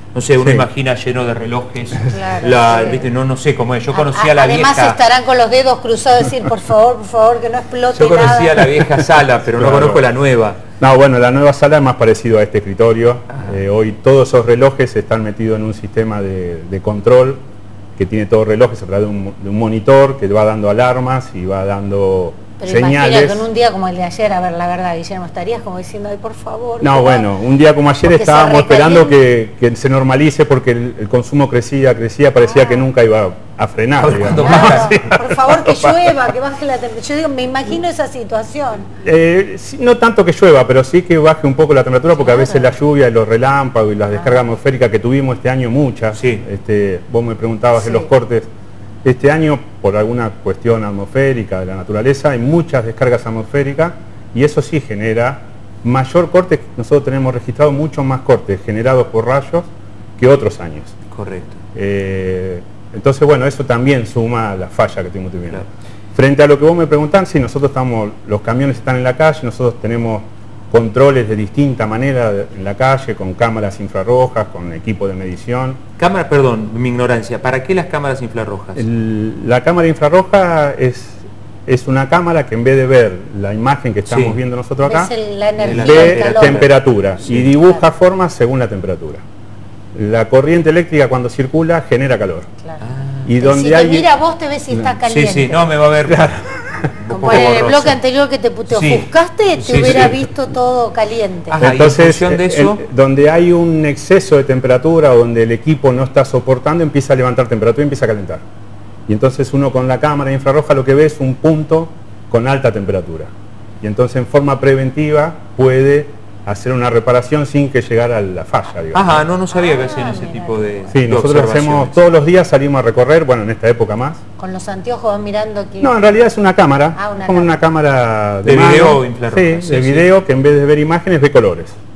No sé, uno Sí. imagina lleno de relojes, Claro, la- sí. ¿viste? No, no sé cómo es. Yo conocía a- la Además vieja... estarán con los dedos cruzados y decir, por favor, por favor, que no explote Yo conocía nada. la vieja sala, pero no conozco la nueva. No, bueno, la nueva sala es más parecido a este escritorio. Eh, hoy todos esos relojes están metidos en un sistema de, de control que tiene todos relojes a través de un, de un monitor que va dando alarmas y va dando Pero imagina señales. que en un día como el de ayer, a ver, la verdad, Guillermo, estarías como diciendo, ay, por favor. No, bueno, un día como ayer estábamos esperando que, se normalice porque el, el consumo crecía, crecía, parecía Ah. que nunca iba a frenar. Digamos. Claro, baja. por favor que llueva, que baje la temperatura. Yo digo, me imagino esa situación. Eh, sí, no tanto que llueva, pero sí que baje un poco la temperatura, porque a veces la lluvia y los relámpagos y las Ah. descargas atmosféricas que tuvimos este año, muchas. Sí. Este, vos me preguntabas de Sí. los cortes. Este año, por alguna cuestión atmosférica de la naturaleza, hay muchas descargas atmosféricas y eso sí genera mayor corte. Nosotros tenemos registrado muchos más cortes generados por rayos que otros años. Correcto. Eh, entonces, bueno, eso también suma a la falla que tuvimos teniendo. Claro. Frente a lo que vos me preguntás, sí, nosotros estamos, los camiones están en la calle, nosotros tenemos controles de distinta manera en la calle, con cámaras infrarrojas, con equipo de medición. Cámara, perdón, mi ignorancia. ¿Para qué las cámaras infrarrojas? El- la cámara infrarroja es, es una cámara que en vez de ver la imagen que estamos Sí. viendo nosotros acá, la energía, ve calor. temperatura Sí. y dibuja formas según la temperatura. La corriente eléctrica cuando circula genera calor. Claro. Ah, Y si donde te hay... mira vos te ves si está sí, caliente. sí, no me va a ver. un Como en el bloque anterior que te, te Sí. te Sí, hubiera sí. visto todo caliente. Ajá. y en Entonces, función de eso- el- donde hay un exceso de temperatura o donde el equipo no está soportando, empieza a levantar temperatura y empieza a calentar. Y entonces uno con la cámara infrarroja lo que ve es un punto con alta temperatura. Y entonces en forma preventiva puede hacer una reparación sin que llegara a la falla. digamos. Ajá, no, no sabía que hacían Ah, ese mira. tipo de Sí, de nosotros hacemos todos los días, salimos a recorrer, bueno, en esta época más. Con los anteojos mirando que... No, en realidad es una cámara, Ah, una como cámara. una cámara de, De mano. video Sí, sí, de sí. video que en vez de ver imágenes ve colores.